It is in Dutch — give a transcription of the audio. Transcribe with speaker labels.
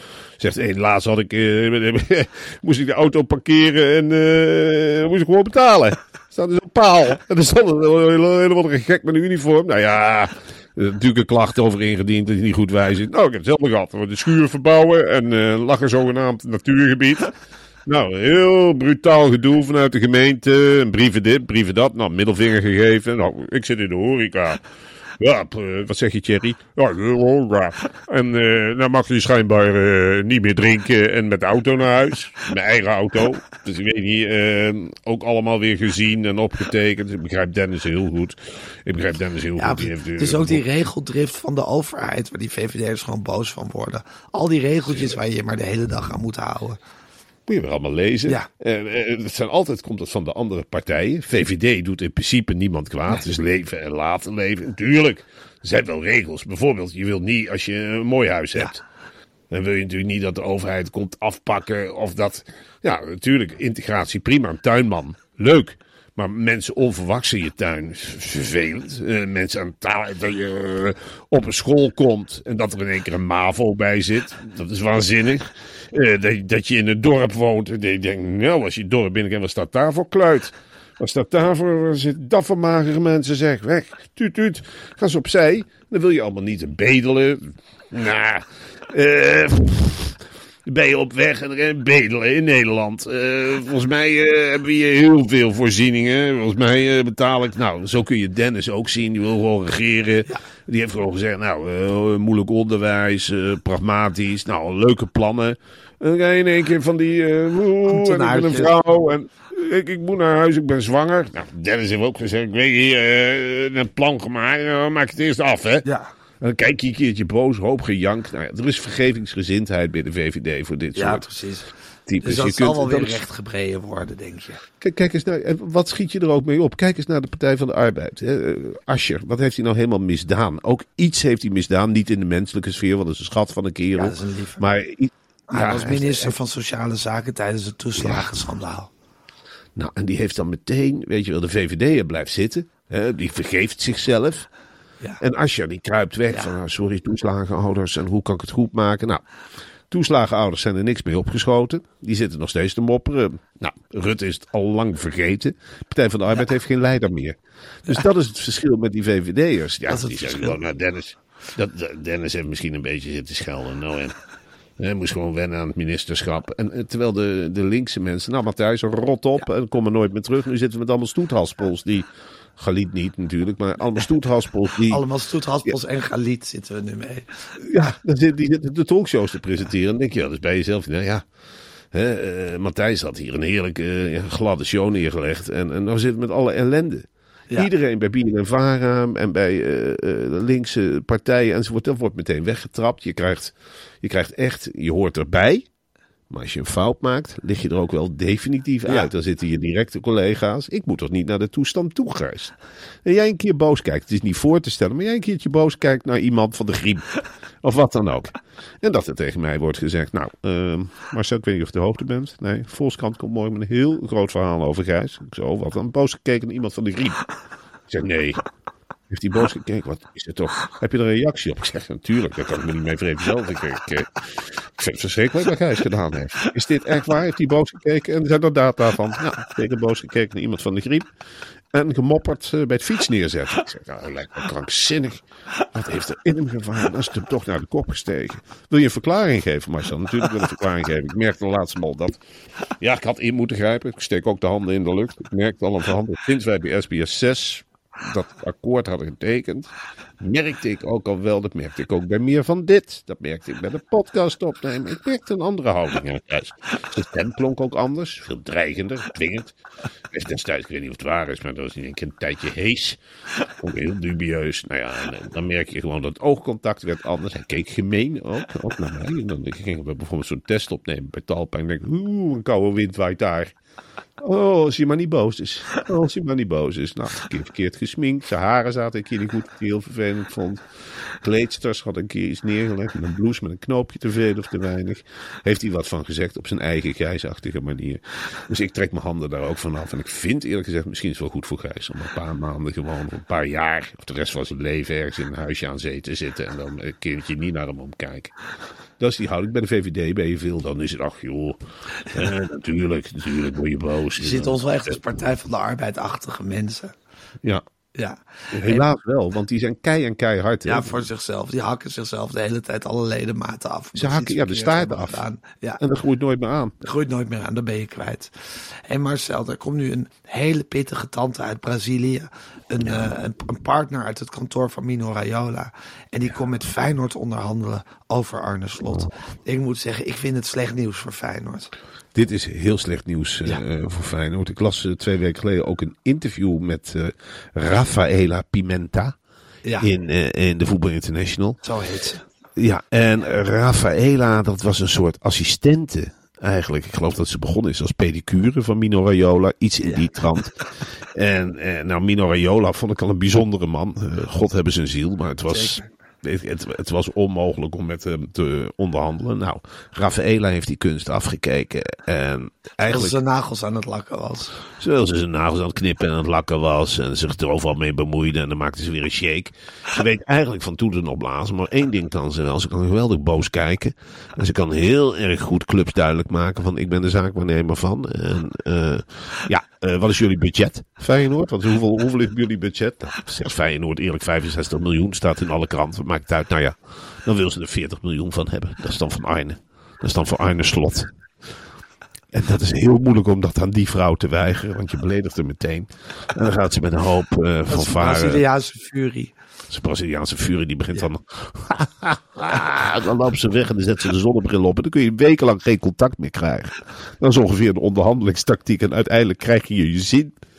Speaker 1: Zegt één, laatst had ik, eh, moest ik de auto parkeren en eh, moest ik gewoon betalen. Staat dus een paal. En er stond een hele, hele, hele gek met een uniform. Nou ja, er is natuurlijk een klacht over ingediend dat hij niet goed wijs is. Nou, ik heb hetzelfde gehad. We de schuur verbouwen en eh lag er zogenaamd natuurgebied. Nou, heel brutaal gedoe vanuit de gemeente. Een brieven dit, brieven dat. Nou, middelvinger gegeven. Nou, ik zit in de horeca. Ja, wat zeg je, Thierry? Ja. En eh dan mag je schijnbaar eh, niet meer drinken en met de auto naar huis. Mijn eigen auto. Dus ik weet niet, eh, ook allemaal weer gezien en opgetekend. Ik begrijp Dennis heel goed. Ik begrijp Dennis heel
Speaker 2: Ja,
Speaker 1: goed. Die heeft, eh,
Speaker 2: het is ook die regeldrift van de overheid, waar die VVD'ers gewoon boos van worden. Al die regeltjes waar je je maar de hele dag aan moet houden.
Speaker 1: Moet je weer allemaal lezen.
Speaker 2: Ja.
Speaker 1: En, eh, het zijn altijd komt het van de andere partijen. VVD doet in principe niemand kwaad. Is leven en laten leven. Natuurlijk, er zijn wel regels. Bijvoorbeeld, je wilt niet als je een mooi huis hebt. Dan wil je natuurlijk niet dat de overheid komt afpakken. Of dat. Ja, natuurlijk, integratie prima. Een tuinman, leuk. Maar mensen onverwachts in je tuin, vervelend. Eh, mensen aan taal, dat je eh, op een school komt en dat er in één keer een MAVO bij zit. Dat is waanzinnig. Eh, dat, dat je in een dorp woont je denkt, nou, als je het dorp binnenkomt, wat staat daar voor kluit? Wat staat daar voor, zit dat magere mensen? Zeg, weg, tuut, tuut. Ga ze opzij. Dan wil je allemaal niet bedelen. Nou, eh, ben je op weg en en bedelen in Nederland. Eh, volgens mij eh, hebben we hier heel veel voorzieningen. Volgens mij eh, betaal ik... Nou, zo kun je Dennis ook zien. Die wil gewoon regeren. Die heeft gewoon gezegd, nou, moeilijk onderwijs, pragmatisch. Nou, leuke plannen. En dan ga je in één keer van die... en ik ben een vrouw en ik, ik moet naar huis, ik ben zwanger. Nou, Dennis heeft ook gezegd, ik weet hier, een plan gemaakt. Nou, maak het eerst af, hè.
Speaker 2: Ja,
Speaker 1: dan kijk je een keertje boos, hoop gejank. Nou ja, er is vergevingsgezindheid bij de VVD voor dit
Speaker 2: ja
Speaker 1: soort
Speaker 2: precies.
Speaker 1: types.
Speaker 2: Dus dat
Speaker 1: Je
Speaker 2: zal
Speaker 1: kunt-
Speaker 2: wel weer
Speaker 1: is-
Speaker 2: rechtgebreien worden, denk je.
Speaker 1: Kijk, kijk eens naar, en wat schiet je er ook mee op? Kijk eens naar de Partij van de Arbeid. hè. Eh, Ascher, wat heeft hij nou helemaal misdaan? Ook iets heeft hij misdaan, niet in de menselijke sfeer, want dat is een schat van een kerel.
Speaker 2: Ja, een.
Speaker 1: Maar
Speaker 2: Hij
Speaker 1: ja,
Speaker 2: was minister van Sociale Zaken tijdens het toeslagenschandaal.
Speaker 1: Nou, en die heeft dan meteen, weet je wel, de VVD'er blijft zitten. Hè, die vergeeft zichzelf.
Speaker 2: Ja.
Speaker 1: En Asja die kruipt weg
Speaker 2: Ja.
Speaker 1: van, ah, sorry, toeslagenouders en hoe kan ik het goed maken? Nou, toeslagenouders zijn er niks mee opgeschoten. Die zitten nog steeds te mopperen. Nou, Rutte is het al lang vergeten. Partij van de Arbeid heeft geen leider meer. Dus dat is het verschil met die VVD'ers. Ja, die zeggen gewoon, nou Dennis, dat, Dennis heeft misschien een beetje zitten schelden. Nou, en, hij moest gewoon wennen aan het ministerschap. En, eh, terwijl de, de linkse mensen, nou Matthijs, rot op en kom er nooit meer terug. Nu zitten we met allemaal stoethalspols die... Galiet niet natuurlijk, maar allemaal stoethalspols die...
Speaker 2: Allemaal Stoethaspels en Galit zitten we nu mee.
Speaker 1: Ja, dan zit, die zitten de talkshows te presenteren. Dan denk je, ja, dat is bij jezelf. Nou ja, hè, eh, Matthijs had hier een heerlijke eh, gladde show neergelegd. En, en dan zit het met alle ellende.
Speaker 2: Ja.
Speaker 1: Iedereen bij en Vara en bij eh, eh, de linkse partijen enzovoort. Dat wordt meteen weggetrapt. Je krijgt, je krijgt echt, je hoort erbij. Maar als je een fout maakt, lig je er ook wel definitief uit. Dan zitten je directe collega's. Ik moet toch niet naar de toestand toe, Gijs? En jij een keer boos kijkt. Het is niet voor te stellen, maar jij een keertje boos kijkt naar iemand van de griem. Of wat dan ook. En dat er tegen mij wordt gezegd, nou, ehm Marcel, ik weet niet of je de hoogte bent. Nee, Volkskrant komt mooi met een heel groot verhaal over Gijs. Ik zo, wat dan? Boos gekeken naar iemand van de griem. Ik zeg, nee. Heeft hij boos gekeken? Wat is het toch? Heb je er een reactie op? Ik zeg, natuurlijk, daar kan ik me niet mee vereenzelvigen. Ik, ik, ik vind het verschrikkelijk wat Gijs gedaan heeft. Is dit echt waar? Heeft hij boos gekeken? En zijn er data van? Ja, zeker boos gekeken naar iemand van de griep. En gemopperd eh, bij het fiets neerzetten. Ik zeg, nou, dat lijkt me krankzinnig. Wat heeft er in hem gevaren? Dan is hem toch naar de kop gestegen. Wil je een verklaring geven, Marcel? Natuurlijk wil ik een verklaring geven. Ik merkte de laatste mal dat... Ja, ik had in moeten grijpen. Ik steek ook de handen in de lucht. Ik merkte al een verandering. Sinds wij bij SBS 6 dat akkoord hadden getekend, merkte ik ook al wel, dat merkte ik ook bij meer van dit. Dat merkte ik bij de podcast opnemen. Ik merkte een andere houding aan Gijs. Zijn stem klonk ook anders, veel dreigender, dwingend. Destijds, ik weet niet of het waar is, maar dat was in een tijdje hees. Ook heel dubieus. Nou ja, eh, dan merk je gewoon dat het oogcontact werd anders. Hij keek gemeen ook, ook naar mij. En dan gingen we bijvoorbeeld zo'n test opnemen bij Talpa. En ik denk, oeh, een koude wind waait daar. Oh, als hij maar niet boos is. Oh, als hij maar niet boos is. Nou, een keer verkeerd gesminkt. Zijn haren zaten een keer niet goed, wat heel vervelend vond. Kleedsters had een keer iets neergelegd. Met een blouse met een knoopje te veel of te weinig. Heeft hij wat van gezegd op zijn eigen grijsachtige manier. Dus ik trek mijn handen daar ook vanaf. En ik vind eerlijk gezegd, misschien is het wel goed voor Gijs. Om een paar maanden gewoon, of een paar jaar. Of de rest van zijn leven ergens in een huisje aan zee te zitten. En dan een keertje niet naar hem omkijken. Dat is die houding. Bij de VVD ben je veel. Dan is het, ach joh. Eh, natuurlijk, natuurlijk word je boos.
Speaker 2: Je zit ons wel echt als Partij van de Arbeid-achtige mensen.
Speaker 1: Ja,
Speaker 2: Ja.
Speaker 1: helaas wel. Want die zijn kei en keihard.
Speaker 2: ja, voor zichzelf. Die hakken zichzelf de hele tijd alle ledematen af.
Speaker 1: Ze hakken ja, de staart af.
Speaker 2: Ja,
Speaker 1: En dat groeit nooit meer aan.
Speaker 2: dat groeit nooit meer aan, dan ben je kwijt. Hé Marcel, er komt nu een hele pittige tante uit Brazilië. Een, eh, een, een partner uit het kantoor van Mino Raiola. En die komt met Feyenoord onderhandelen over Arne Slot. Ik moet zeggen, ik vind het slecht nieuws voor Feyenoord.
Speaker 1: Dit is heel slecht nieuws eh,
Speaker 2: Ja.
Speaker 1: eh, voor Feyenoord. Ik las eh, twee weken geleden ook een interview met Rafaela Pimenta.
Speaker 2: Ja,
Speaker 1: In, in de Voetbal International.
Speaker 2: zo heet ze.
Speaker 1: Ja, en Rafaela, dat was een soort assistente Eigenlijk, ik geloof dat ze begonnen is als pedicure van Mino Raiola. Iets in die trant. En nou, Mino Raiola vond ik al een bijzondere man. God hebben zijn ziel, maar het was... Het, het, het was onmogelijk om met hem te onderhandelen. Nou, Rafaela heeft die kunst afgekeken. En eigenlijk
Speaker 2: zijn nagels aan het lakken was.
Speaker 1: Terwijl ze zijn nagels aan het knippen en aan het lakken was. En zich er overal mee bemoeide. En dan maakte ze weer een shake. Ze weet eigenlijk van toeten opblazen. Maar één ding kan ze wel. Ze kan geweldig boos kijken. En ze kan heel erg goed clubs duidelijk maken. Van ik ben de zaakwaarnemer van. En eh, ja, eh, wat is jullie budget? Feyenoord? Want hoeveel, hoeveel is jullie budget? Nou, zegt Feyenoord eerlijk 65 miljoen. Staat in alle kranten. Maakt het uit. Nou ja, dan wil ze er 40 miljoen van hebben. Dat is dan van Arne. Dat is dan voor Arne Slot. En dat is heel moeilijk om dat aan die vrouw te weigeren, want je beledigt haar meteen. En dan gaat ze met een hoop eh
Speaker 2: Dat
Speaker 1: van
Speaker 2: een
Speaker 1: varen.
Speaker 2: Braziliaanse furie.
Speaker 1: Zijn Braziliaanse furie die begint dan. dan loopt ze weg en dan zet ze de zonnebril op. En dan kun je wekenlang geen contact meer krijgen. Dat is ongeveer de onderhandelingstactiek. En uiteindelijk krijg je je zin.